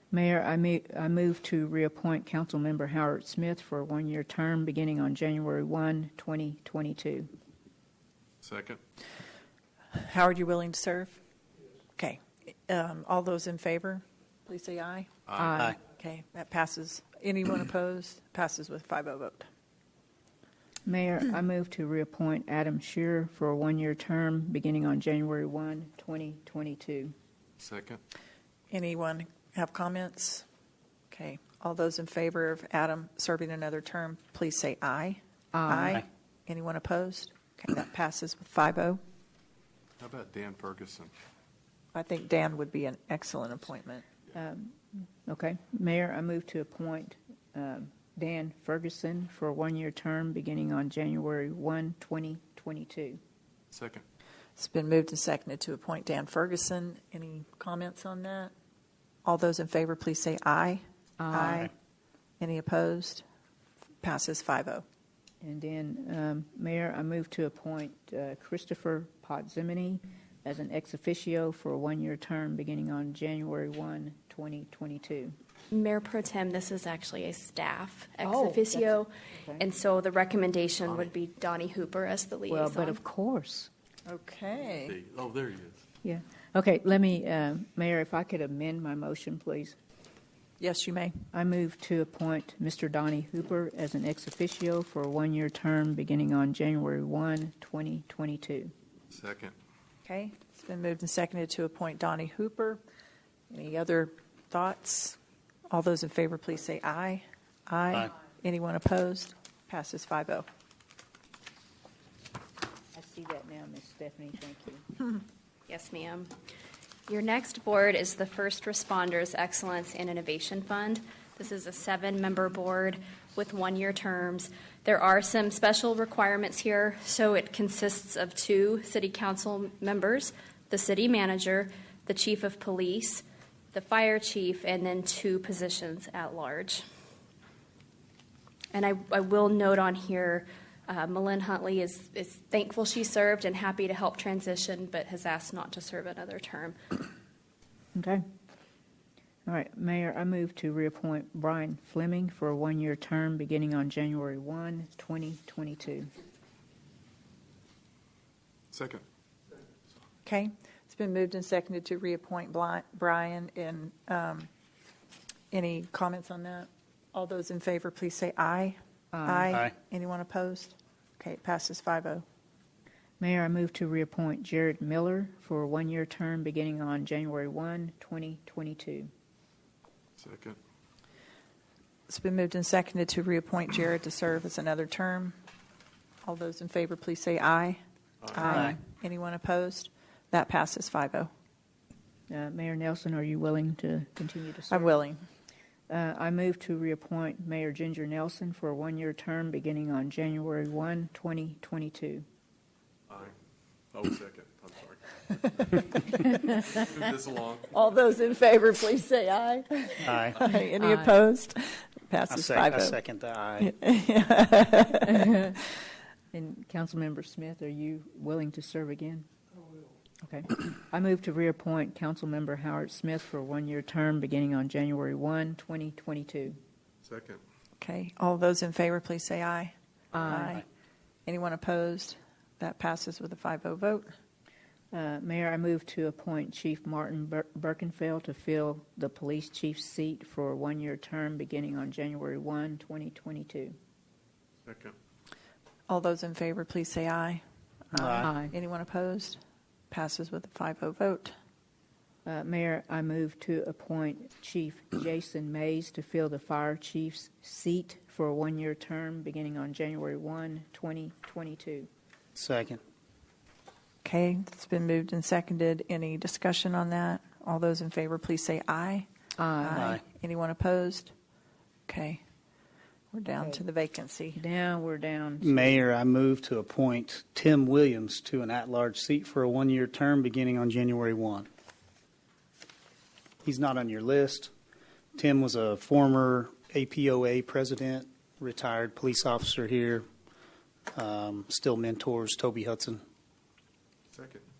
Mayor, I move, I move to reappoint Councilmember Howard Smith for a one-year term beginning on January 1, 2022. Second. Howard, you willing to serve? Okay. Um, All those in favor, please say aye. Aye. Okay, that passes. Anyone opposed? Passes with a 5-0 vote. Mayor, I move to reappoint Adam Shearer for a one-year term beginning on January 1, 2022. Second. Anyone have comments? Okay, all those in favor of Adam serving another term, please say aye. Aye. Anyone opposed? Okay, that passes with oh. 5-0. How about Dan Ferguson? I think Dan would be an excellent appointment. Okay. Mayor, I move to appoint um, Dan Ferguson for a one-year term beginning on January 1, 2022. Second. It's been moved and seconded to appoint Dan Ferguson. Any comments on that? All those in favor, please say aye. Aye. Any opposed? Passes oh. 5-0. And then, um, Mayor, I move to appoint uh, Christopher Potzimini as an ex officio for a one-year term beginning on January 1, 2022. Mayor Pro Tem, this is actually a staff ex Oh, that's officio, it. Okay. and so the recommendation would be Donnie Hooper as the Well, but liaison. of course. Okay. Hey, Oh, there he is. Yeah. Okay, let me, uh, Mayor, if I could amend my motion, please. Yes, you may. I move to appoint Mr. Donnie Hooper as an ex officio for a one-year term beginning on January 1, 2022. Second. Okay, it's been moved and seconded to appoint Donnie Hooper. Any other thoughts? All those in favor, please say aye. Aye. Anyone opposed? Passes oh. 5-0. I see that now, Ms. Stephanie, thank you. Yes, ma'am. Your next board is the First Responders Excellence and Innovation Fund. This is a seven-member board with one-year terms. There are some special requirements here, so it consists of two city council members, the city manager, the chief of police, the fire chief, and then two positions at large. And I, I will note on here, uh, Malin Huntley is, is thankful she served and happy to help transition, but has asked not to serve another term. Okay. All right, Mayor, I move to reappoint Brian Fleming for a one-year term beginning on January 1, 2022. Second. Okay, it's been moved and seconded to reappoint Bli- Brian, and um, any comments on that? All those in favor, please say aye. Aye. Anyone opposed? Okay, it passes oh. 5-0. Mayor, I move to reappoint Jared Miller for a one-year term beginning on January 1, 2022. Second. It's been moved and seconded to reappoint Jared to serve as another term. All those in favor, please say aye. Aye. Anyone opposed? That passes oh. 5-0. Uh, Mayor Nelson, are you willing to continue to serve? I'm willing. Uh, I move to reappoint Mayor Ginger Nelson for a one-year term beginning on January 1, 2022. Aye. Oh, second. I'm sorry. Move this along. All those in favor, please say aye. Aye. Any Aye. opposed? I Passes oh. sec- I 5-0. second the aye. And Councilmember Smith, are you willing to serve again? I will. Okay. I move to reappoint Councilmember Howard Smith for a one-year term beginning on January 1, 2022. Second. Okay, all those in favor, please say aye. Aye. Anyone opposed? That passes with a 5-0 vote. Uh, Mayor, I move to appoint Chief Martin Bir- Birkenfeld to fill the police chief's seat for a one-year term beginning on January 1, 2022. Second. All those in favor, please say aye. Uh-huh. Aye. Anyone opposed? Passes with a 5-0 vote. Uh, Mayor, I move to appoint Chief Jason Mays to fill the fire chief's seat for a one-year term beginning on January 1, 2022. Second. Okay, it's been moved and seconded. Any discussion on that? All those in favor, please say aye. Aye. Anyone opposed? Okay, we're down to the vacancy. Now we're down. Mayor, I move to appoint Tim Williams to an at-large seat for a one-year term beginning on January 1. He's not on your list. Tim was a former APOA president, retired police officer here, um, still mentors Toby Hudson. Second.